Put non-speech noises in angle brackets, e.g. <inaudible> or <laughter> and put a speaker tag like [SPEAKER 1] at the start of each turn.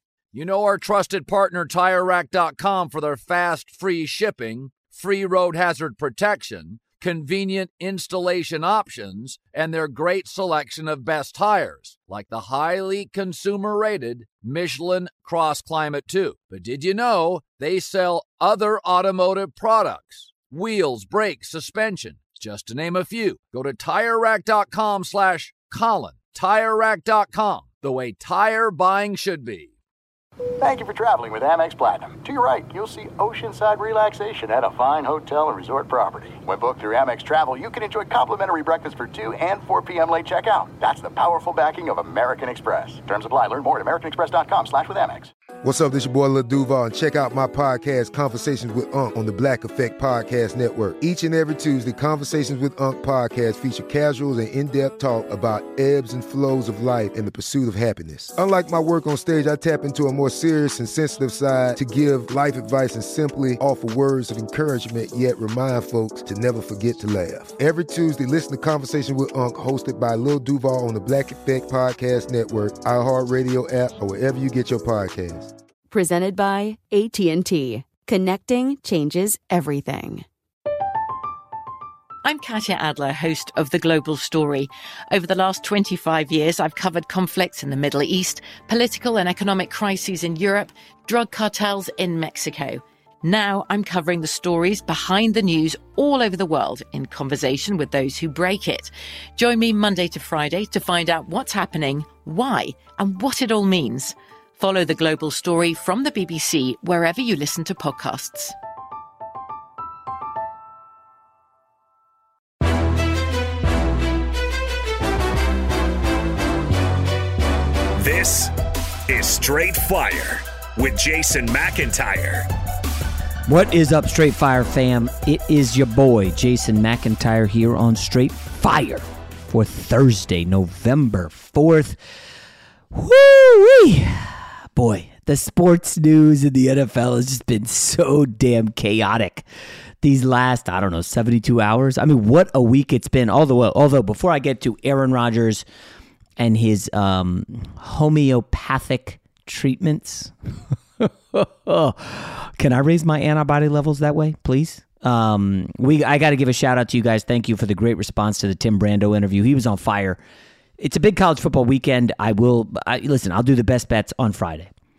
[SPEAKER 1] You know our trusted partner TireRack.com for their fast, free shipping, free road hazard protection, convenient installation options, and their great selection of best tires, like the highly consumer rated Michelin Cross Climate 2. But did you know they sell other automotive products? Wheels, brakes, suspension, just to name a few. Go to TireRack.com slash Colin. TireRack.com, the way tire buying should be.
[SPEAKER 2] Thank you for traveling with Amex Platinum. To your right, you'll see oceanside relaxation at a fine hotel and resort property. When booked through Amex Travel, you can enjoy complimentary breakfast for 2 and 4 p.m. late checkout. That's the powerful backing of American Express. Terms apply. Learn more at americanexpress.com slash with Amex.
[SPEAKER 3] What's up? This your boy Lil Duval, and check out my podcast, Conversations with Unc, on the Black Effect Podcast Network. Each and every Tuesday, Conversations with Unc podcast feature casuals and in-depth talk about ebbs and flows of life and the pursuit of happiness. Unlike my work on stage, I tap into a more serious and sensitive side to give life advice and simply offer words of encouragement, yet remind folks to never forget to laugh. Every Tuesday, listen to Conversation with Unc, hosted by Lil Duval on the Black Effect Podcast Network, iHeartRadio app, or wherever you get your podcasts.
[SPEAKER 4] Presented by AT&T. Connecting changes everything.
[SPEAKER 5] I'm Katya Adler, host of The Global Story. Over the last 25 years, I've covered conflicts in the Middle East, political and economic crises in Europe, drug cartels in Mexico. Now I'm covering the stories behind the news all over the world in conversation with those who break it. Join me Monday to Friday to find out what's happening, why, and what it all means. Follow the global story from the BBC wherever you listen to podcasts.
[SPEAKER 6] This is Straight Fire with Jason McIntyre.
[SPEAKER 7] What is up, Straight Fire fam? It is your boy, Jason McIntyre, here on Straight Fire for Thursday, November 4th. Woo-wee! Boy, the sports news in the NFL has just been so damn chaotic these last, I don't know, 72 hours. I mean, what a week it's been. Although, although before I get to Aaron Rodgers and his um, homeopathic treatments, <laughs> can I raise my antibody levels that way, please? Um, we I got to give a shout out to you guys. Thank you for the great response to the Tim Brando interview. He was on fire. It's a big college football weekend. I will I, listen. I'll do the best bets on Friday,